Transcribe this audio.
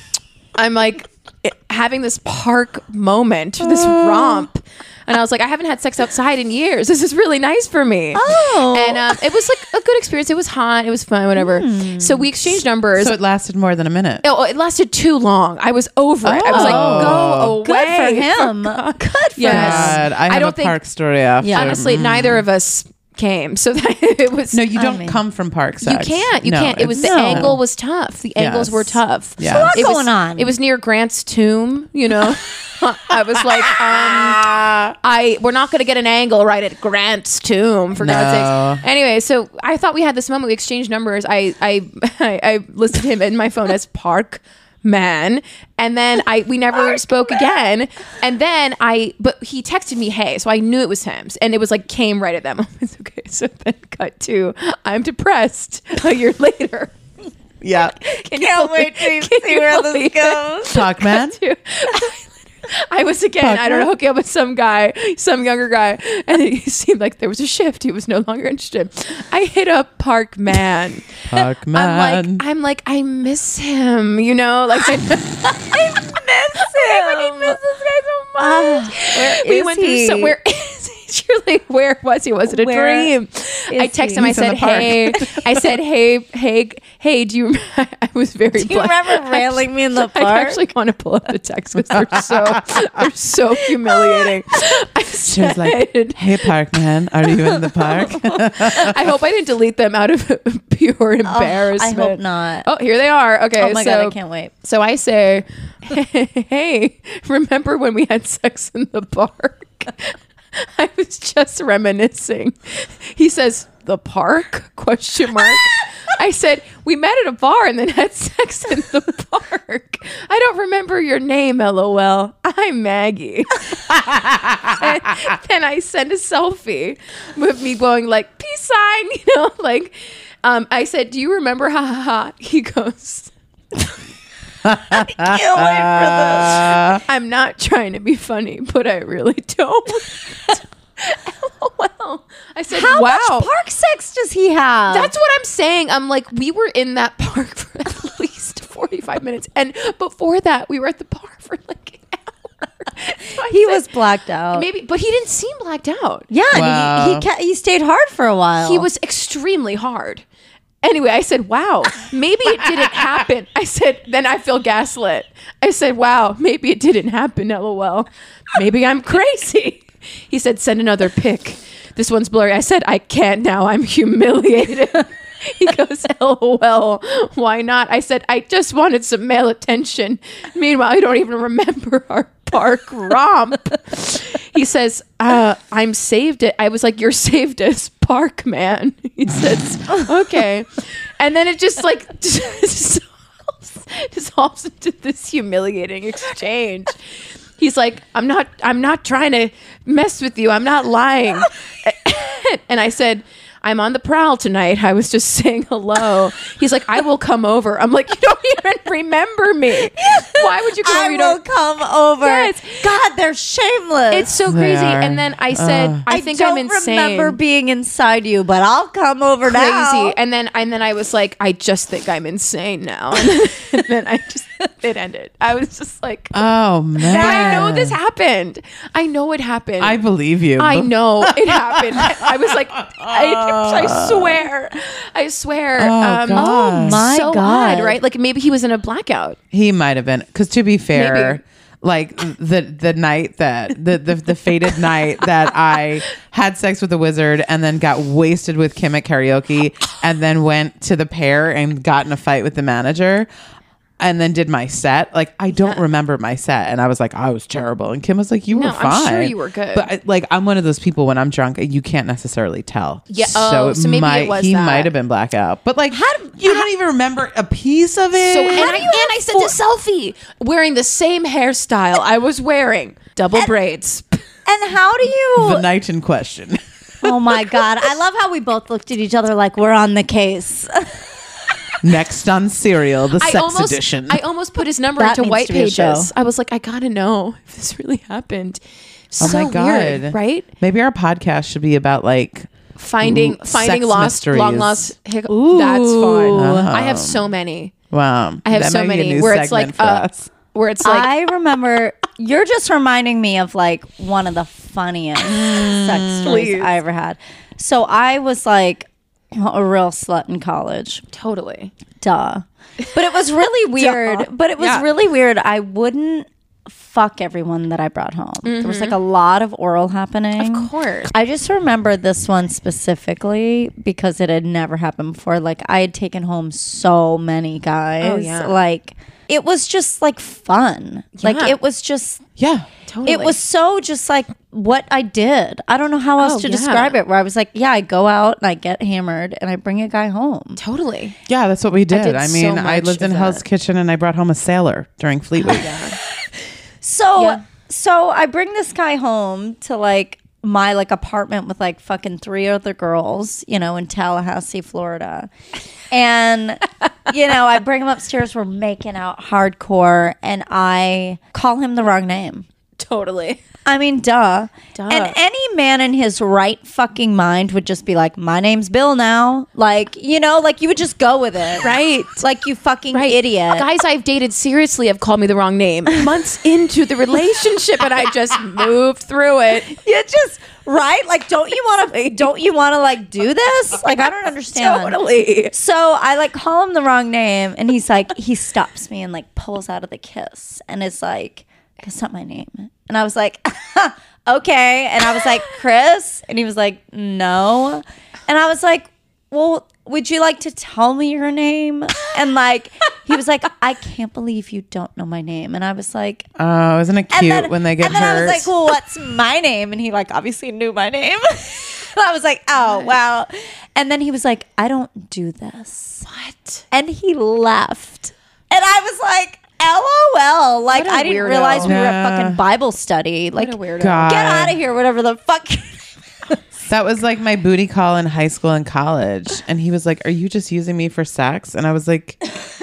I'm like it- having this park moment, this Oh. romp. And I was like, I haven't had sex outside in years. This is really nice for me. Oh. And um, it was like a good experience. It was hot. It was fun, whatever. Hmm. So we exchanged numbers. So it lasted more than a minute. Oh, it lasted too long. I was over it. I was Oh. like, go good away. for him. Good for Yes. him. God, I I have don't a think- park story after. Yeah. Honestly, neither of us came. So that it was no, you I don't mean- come from park You sex. can't. You No, can't. It was the it's- no. angle was tough. The angles Yes. were tough. Yes. So what's It was- going on? It was near Grant's tomb. You know, I was like, Uh, um, I we're not going to get an angle right at Grant's tomb for No. God's sakes. Anyway, so I thought we had this moment. We exchanged numbers. I I I, I listed him in my phone as Park man and then i we never spoke again and then i but he texted me hey so i knew it was him and it was like came right at that moment okay so then cut to i'm depressed a year later Yeah. can not wait to see where this goes. Talk man. I was again, I don't know, Fuck. hooking up with some guy, some younger guy, and it seemed like there was a shift. He was no longer interested. I hit up Park Man. Park I'm man. like, I'm like, I miss him, you know? Like, I, I really miss this guy so much. Ah, where we is went he? through so where is he truly where was he was it a Where dream i is texted he? him i He's in said the park. hey i said hey hey hey do you rem- i was very Do you remember railing me in the I park? actually want to pull up the text because they're so they're so humiliating. I she was like, said- "Hey, park man, are you in the park?" Oh, I hope I didn't delete them out of pure Oh, I embarrassment. hope not. Oh, here they are. Okay, Oh my so, god, I can't wait. So I say, hey, remember when we had sex in the park? I was just reminiscing. He says, the park? Question mark. I said, we met at a bar and then had sex in the park. I don't remember your name, lol. I'm Maggie. and then I sent a selfie with me going like, peace sign, you know, like, um, I said, do you remember ha ha ha? He goes, oh, Uh, I'm not trying to be funny, but I really don't. LOL. I said, How wow. much park sex does he have? That's what I'm saying. I'm like, we were in that park for at least 45 minutes. And before that, we were at the bar for like an hour. So I he said, was blacked out. Maybe, but he didn't seem blacked out. yeah, and he, Wow. he, ca- he stayed hard for a while. He was extremely hard. Anyway, I said, wow, maybe it didn't happen. I said, then I feel gaslit. I said, wow, maybe it didn't happen, lol. Maybe I'm crazy. He said, send another pic. This one's blurry. I said, I can't now. I'm humiliated. He goes, lol, why not? I said, I just wanted some male attention. Meanwhile, I don't even remember our park romp. He says, uh, I'm saved it. I was like, You're saved as park man. He says, Okay. And then it just like dissolves, dissolves into this humiliating exchange. He's like, I'm not I'm not trying to mess with you. I'm not lying. and I said, I'm on the prowl tonight. I was just saying hello. He's like, I will come over. I'm like, you don't even remember me. Why would you come over? I You will don't- come over. Yes. God, they're shameless. It's so They crazy. are. And then I said, Ugh. I think don't I'm insane. remember being inside you, but I'll come over crazy. now. And then and then I was like, I just think I'm insane now. And then I just it ended. I was just like, oh man! I know this happened. I know it happened. I I, believe you. know it happened. I was like, I, I swear, I swear. Um, Oh, God. Oh, my so God. odd, right? Like maybe he was in a blackout. He might have been because to be fair, Maybe. like the the night that the, the the fated night that I had sex with the wizard and then got wasted with Kim at karaoke and then went to the pair and got in a fight with the manager. And then did my set. Like I don't remember my set, and I was like, I was terrible. And Kim was like, You were No, I'm fine. sure you were good. But I- like, I'm one of those people when I'm drunk, you can't necessarily tell. Yeah, oh, so maybe it might, was he that. might have been blackout. But like, how you don't even remember a piece of it. So and I, you and have I sent a selfie wearing the same hairstyle I was wearing, double braids. and how do the you? night in question. oh my God! I love how we both looked at each other like we're on the case. Next on Serial, the sex almost, edition. I almost put his number That into needs white to be a show. pages. I was like, I gotta know if this really happened. oh so my god! weird, right? Maybe our podcast should be about like Finding Ooh, finding sex lost, mysteries. Uh-huh. long lost. Hic- that's fun. I have so many. wow. I have that so might be a many new where it's segment like, for uh, us. where it's like, I remember. You're just reminding me of like one of the funniest sex stories I ever had. So I was like a real slut in college. totally. duh. But it was really weird. but it was Yeah. really weird. I wouldn't fuck everyone that I brought home. There was like a lot of oral happening. Mm-hmm. Of course. I just remember this one specifically because it had never happened before. Like I had taken home so many guys. Oh, yeah. Like it was just like fun. Like Yeah. it was just Yeah. Totally. it was so just like what I did. I don't know how else Oh, to yeah. describe it. Where I was like, yeah, I go out and I get hammered and I bring a guy home. totally. Yeah, that's what we did. I, did so mean, I much lived of in Hell's that. Kitchen and I brought home a sailor during Fleet Week. So Yeah. so I bring this guy home to like my like apartment with like fucking three other girls, you know, in Tallahassee, Florida. And you know, I bring him upstairs, we're making out hardcore and I call him the wrong name. Totally. I mean, duh. Duh. And any man in his right fucking mind would just be like, "My name's Bill now." Like, you know, like you would just go with it. Right. Like you fucking Right. idiot. Guys I've dated seriously have called me the wrong name months into the relationship and I just moved through it. you just right like don't you want to don't you want to like do this like i don't understand Totally. so i like call him the wrong name and he's like he stops me and like pulls out of the kiss and is like that's not my name and i was like okay and i was like chris and he was like no and i was like well would you like to tell me your name? And like, he was like, I can't believe you don't know my name. And I was like, Oh, isn't it and cute when they get and then hurt? I was like, well, what's my name? And he like obviously knew my name. And I was like, oh well. And then he was like, I don't do this. What? And he left. And I was like, LOL. Like What a I didn't weirdo. realize we were at Yeah. fucking Bible study. Like a weirdo. God. get out of here, whatever the fuck. That was like my booty call in high school and college. And he was like, Are you just using me for sex? And I was like,